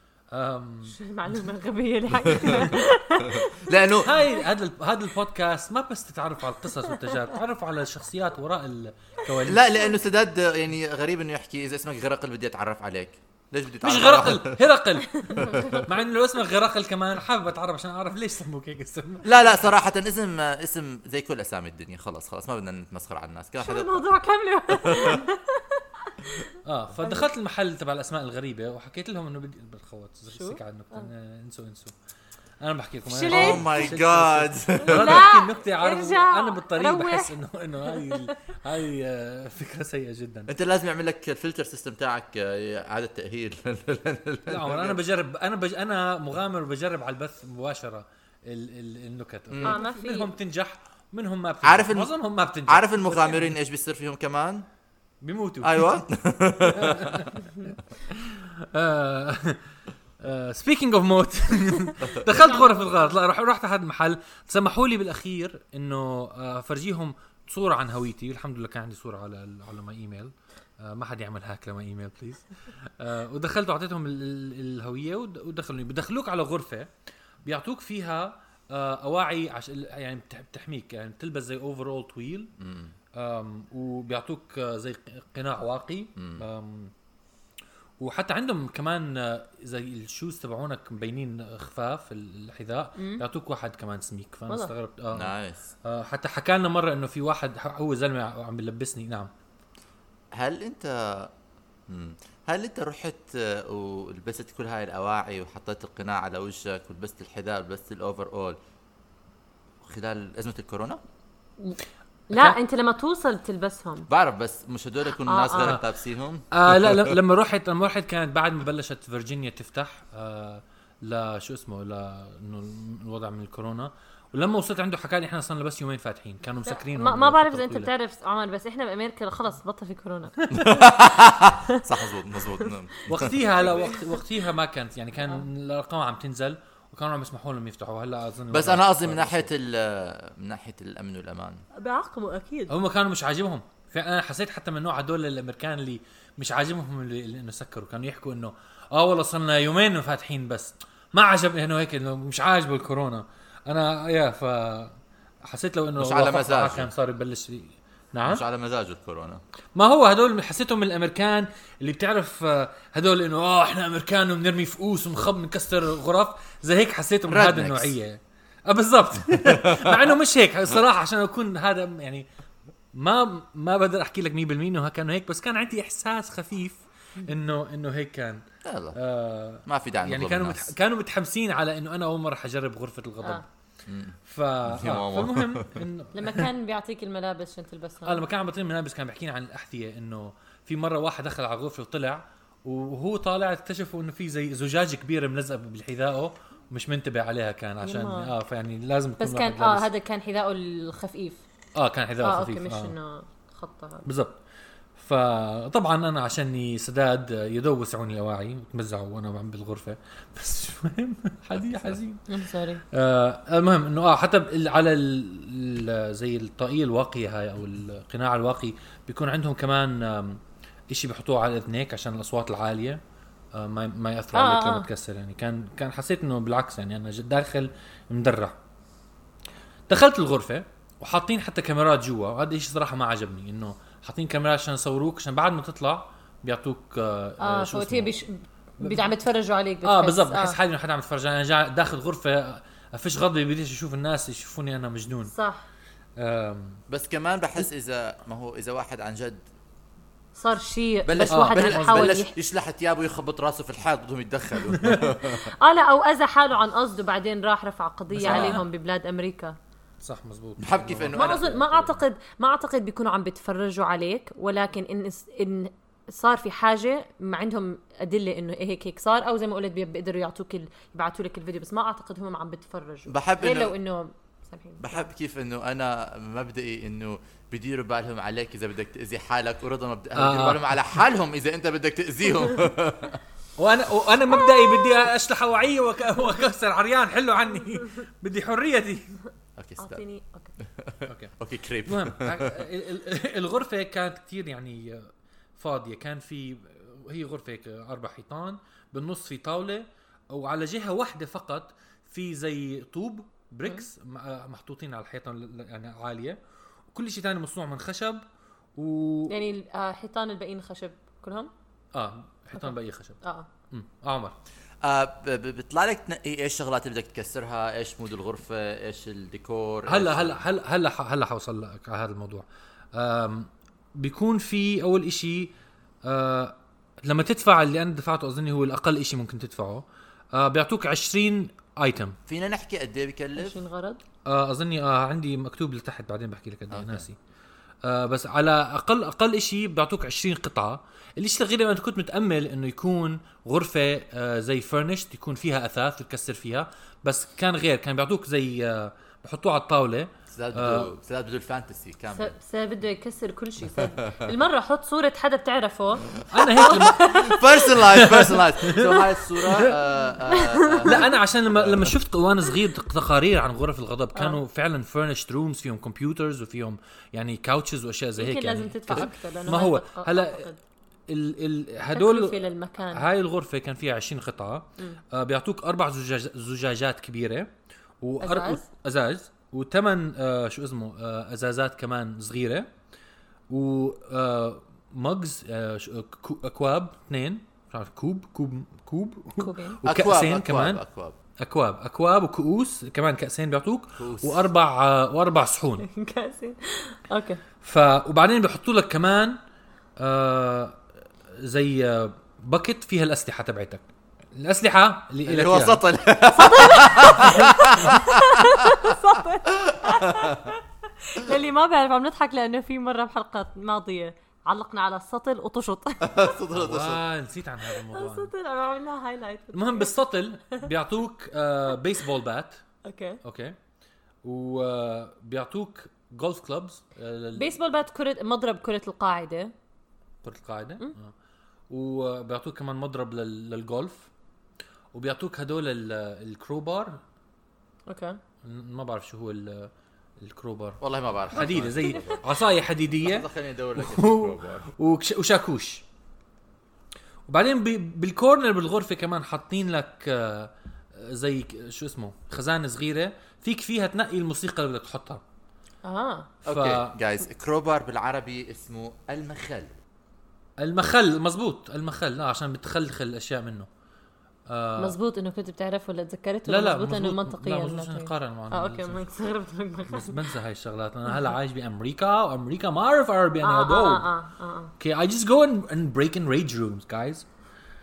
أم... شو المعلومة الغبية اللي حكيتها لانه هاي هذا ال... هذا البودكاست ما بس تتعرف على القصص والتجارب تعرف على الشخصيات وراء الكواليس لا لانه سداد آه، يعني غريب انه يحكي اذا اسمك غرقل بدي اتعرف عليك ليش بدي مش اتعرف على واحد؟ غرقل هرقل مع انه لو اسمك غرقل كمان حابب اتعرف عشان اعرف ليش سموك هيك اسم لا لا صراحة اسم اسم زي كل اسامي الدنيا خلص خلص ما بدنا نتمسخر على الناس كان شو حدا الموضوع كامله اه فدخلت المحل تبع الاسماء الغريبه وحكيت لهم انه بدي بالخوت شو؟ سكة على النكته آه، انسوا انسوا انا بحكي لكم شو اوه ليه؟ ماي جاد هذا لا، احكي النكتة عارف ارجع، انا بالطريق روح. بحس انه انه هاي ال- هاي آه، فكرة سيئة جدا انت لازم يعمل لك الفلتر سيستم تاعك آه، اعادة تأهيل لا عمر انا بجرب انا بج... انا مغامر وبجرب على البث مباشرة ال... ال... النكت آه، ما في. منهم بتنجح منهم ما بتنجح عارف الم- معظمهم ما بتنجح عارف المغامرين ايش بيصير فيهم كمان؟ بيموتوا ايوه آه، سبيكينج اوف آه، موت دخلت غرف الغلط لا رح- رحت على هذا المحل سمحوا لي بالاخير انه آه، افرجيهم صوره عن هويتي الحمد لله كان عندي صوره على ال- على ما ايميل آه، ما حد يعمل هاك لما ايميل بليز آه، ودخلت واعطيتهم ال- ال- الهويه ود- ودخلوني بدخلوك على غرفه بيعطوك فيها آه، اواعي عش... يعني بتح- بتحميك يعني بتلبس زي اوفر اول طويل أم، وبيعطوك آه، زي ق- قناع واقي أم، وحتى عندهم كمان آه، زي الشوز تبعونك مبينين خفاف ال- الحذاء بيعطوك واحد كمان سميك فانا والله. استغربت آه. نايس آه حتى حكى لنا مره انه في واحد ح- هو زلمه ع- عم بلبسني نعم هل انت مم. هل انت رحت آه، ولبست كل هاي الاواعي وحطيت القناع على وجهك ولبست الحذاء ولبست الاوفر اول خلال ازمه الكورونا؟ لا انت لما توصل بتلبسهم بعرف بس مش هدول يكونوا آه، الناس آه. غيرك لابسينهم آه لا لم- لما رحت لما رحت كانت بعد ما بلشت فيرجينيا تفتح آه لا شو اسمه لا انه الوضع من الكورونا ولما وصلت عنده حكى لي احنا صرنا بس يومين فاتحين كانوا مسكرين ما, ما بعرف اذا انت طويلة. بتعرف عمر بس احنا بامريكا خلص بطل في كورونا صح مزبوط مزبوط نعم. وقتيها لا وقت وقتيها ما كانت يعني آه. كان الارقام عم تنزل وكانوا عم يسمحوا لهم يفتحوا هلا اظن بس الوضع- انا قصدي من ناحيه ال- من ناحيه الامن والامان بعقمه اكيد هم كانوا مش عاجبهم في- انا حسيت حتى من نوع هدول الامريكان اللي مش عاجبهم اللي اللي انه سكروا كانوا يحكوا انه اه والله صرنا يومين فاتحين بس ما عجب انه هيك انه مش عاجبه الكورونا انا يا ف حسيت لو انه مش على وافق معاه مزاجه. كان صار يبلش ي- نعم مش على مزاجه الكورونا ما هو هدول حسيتهم الامريكان اللي بتعرف آه، هدول انه اه احنا امريكان وبنرمي فؤوس ونخب بنكسر غرف زي هيك حسيتهم من Rednecks. هذا النوعيه اه بالضبط مع انه مش هيك صراحه عشان اكون هذا يعني ما ما بقدر احكي لك 100% انه كانوا هيك بس كان عندي احساس خفيف انه انه هيك كان يلا آه ما في داعي يعني كانوا متح... كانوا متحمسين على انه انا اول مره حجرب غرفه الغضب آه. ف... آه. يا ماما. فالمهم انه لما كان بيعطيك الملابس عشان اه تلبسها لما كان عم بطير الملابس كان بيحكينا عن الاحذيه انه في مره واحد دخل على غرفه وطلع وهو طالع اكتشفوا انه في زي زجاجه كبيره ملزقه بحذائه ومش منتبه عليها كان عشان يما. اه فيعني لازم يكون بس كان الواحد اه لابس- هذا كان حذائه الخفيف اه كان حذاء اه آه اوكي خفيف مش آه. انه خطه هذا بالضبط فطبعا انا عشاني سداد يدوب وسعوني اواعي وتمزعوا وانا عم بالغرفه بس شو المهم حديث حزين I'm sorry. آه المهم انه اه حتى بال- على ال ال زي الطاقيه الواقيه هاي او القناع الواقي بيكون عندهم كمان آم، اشي بحطوه على اذنيك عشان الاصوات العاليه آه ما ما ياثر آه، عليك آه. لما تكسر يعني كان كان حسيت انه بالعكس يعني انا ج- داخل مدرع دخلت الغرفه وحاطين حتى كاميرات جوا وهذا الشيء صراحه ما عجبني انه حاطين كاميرات عشان يصوروك عشان بعد ما تطلع بيعطوك آه اه شو فوتيه اسمه؟ بيش بيد- عم يتفرجوا عليك اه آه، بتحس. آه. بالضبط بحس حالي انه حدا عم يتفرج انا جا داخل غرفه افش غضبي بديش اشوف الناس يشوفوني انا مجنون صح آم، بس كمان بحس اذا ما هو اذا واحد عن جد صار شيء بلش آه، بس واحد بلش, عم يحاول بلش يحكي يشلح ثيابه ويخبط راسه في الحائط بدهم يتدخلوا اه لا او اذى حاله عن قصده بعدين راح رفع قضيه آه. عليهم ببلاد امريكا صح مزبوط بحب كيف انه ما انا اظن ما اعتقد ما اعتقد بيكونوا عم بيتفرجوا عليك ولكن ان ان صار في حاجه ما عندهم ادله انه إيه هيك هيك صار او زي ما قلت بي- بيقدروا يعطوك ال... يبعثوا لك الفيديو بس ما اعتقد هم عم بيتفرجوا بحب غير إنه- لو انه سامحين بحب كيف انه انا مبدئي انه بديروا بالهم عليك اذا بدك تاذي حالك ورضا مبدئها آه. بديروا بالهم على حالهم اذا انت بدك تاذيهم وانا وانا مبدئي بدي اشلح اوعيه وك- واكسر عريان حلوا عني بدي حريتي اوكي استنى. اعطيني اوكي اوكي اوكي كريب المهم آه، ال- ال- الغرفه كانت كثير يعني فاضيه كان في هي غرفه هيك اربع حيطان بالنص في طاوله وعلى جهه واحده فقط في زي طوب بريكس م- آه، محطوطين على الحيطان ل- يعني عاليه وكل شيء ثاني مصنوع من خشب و يعني ال- آه، حيطان الباقيين خشب كلهم اه حيطان باقي خشب اه امم آه، عمر آه ب- ب- بيطلع لك تنقي ايش الشغلات اللي بدك تكسرها ايش مود الغرفه ايش الديكور هلا هلا هلا هلا ح- هلا حوصل لك على هذا الموضوع أم، بيكون في اول إشي أه، لما تدفع اللي انا دفعته اظني هو الاقل إشي ممكن تدفعه أه، بيعطوك 20 ايتم فينا نحكي قد ايه بكلف ايش الغرض؟ أه، اظني أه، عندي مكتوب لتحت بعدين بحكي لك قد ايه أوكي. ناسي أه، بس على اقل اقل إشي بيعطوك 20 قطعه الإشي الغريب انا كنت متامل انه يكون غرفه أه، زي فرنشت يكون فيها اثاث تكسر فيها بس كان غير كان بيعطوك زي أه، بحطوه على الطاوله سداد آه. بده سداد بده الفانتسي كامل س- سا بده يكسر كل شيء سا- المره حط صوره حدا بتعرفه انا هيك لما بيرسونلايز بيرسونلايز سو هاي الصوره آه، آه، آه. لا انا عشان لما لما شفت وانا صغير تقارير عن غرف آه. الغضب كانوا فعلا فيرنشد رومز فيهم كمبيوترز وفيهم يعني كاوتشز واشياء زي هيك يمكن يعني لازم تدفع اكثر لانه ما هو يبقى- هلا أعتقد. ال ال تكلفة هدول للمكان هاي الغرفه كان فيها 20 قطعه آه بيعطوك اربع زجاج زجاجات كبيره وأر- أزاز؟ ازاز وثمان آه شو اسمه آه ازازات كمان صغيره و آه مجز آه شو- كو- اكواب اثنين مش عارف كوب كوب كوب كوبين. وكاسين أكواب، كمان اكواب اكواب اكواب وكؤوس كمان كاسين بيعطوك كؤوس. واربع آه، واربع صحون كاسين اوكي ف وبعدين بيحطوا لك كمان آه زي آه، باكت فيها الاسلحه تبعتك الاسلحه اللي, اللي إلك هو إياها. سطل للي ما بيعرف عم نضحك لانه في مره بحلقه ماضيه علقنا على السطل وطشط سطل سطل آه نسيت عن هذا الموضوع أنا. السطل عم بعمل لها هايلايت المهم بالسطل بيعطوك آه بيسبول بات اوكي اوكي آه، وبيعطوك جولف كلوبز بيسبول بات كره مضرب كره القاعده كرة القاعدة آه. وبيعطوك كمان مضرب لل- للجولف وبيعطوك هدول ال- الكروبار اوكي ما بعرف شو هو ال- الكروبار والله ما بعرف حديدة زي عصاية حديدية لحظة خليني ادور لك وكش- وشاكوش وبعدين ب- بالكورنر بالغرفة كمان حاطين لك آه، زي ك- شو اسمه خزانة صغيرة فيك فيها تنقي الموسيقى اللي بدك تحطها اه اوكي جايز كروبار بالعربي اسمه المخل المخل مزبوط المخل آه عشان بتخلخل الاشياء منه مزبوط انه كنت بتعرفه ولا تذكرته آه. لا لا مزبوط انه مزبوط. منطقيا لا مزبوط لا عشان طيب. نقارن مع اه اوكي ما استغربت منك بس بنسى هاي الشغلات انا هلا عايش بامريكا وامريكا ما اعرف عربي انا اه هدول اه اه اه اوكي اي جست جو اند بريك ان ريج رومز جايز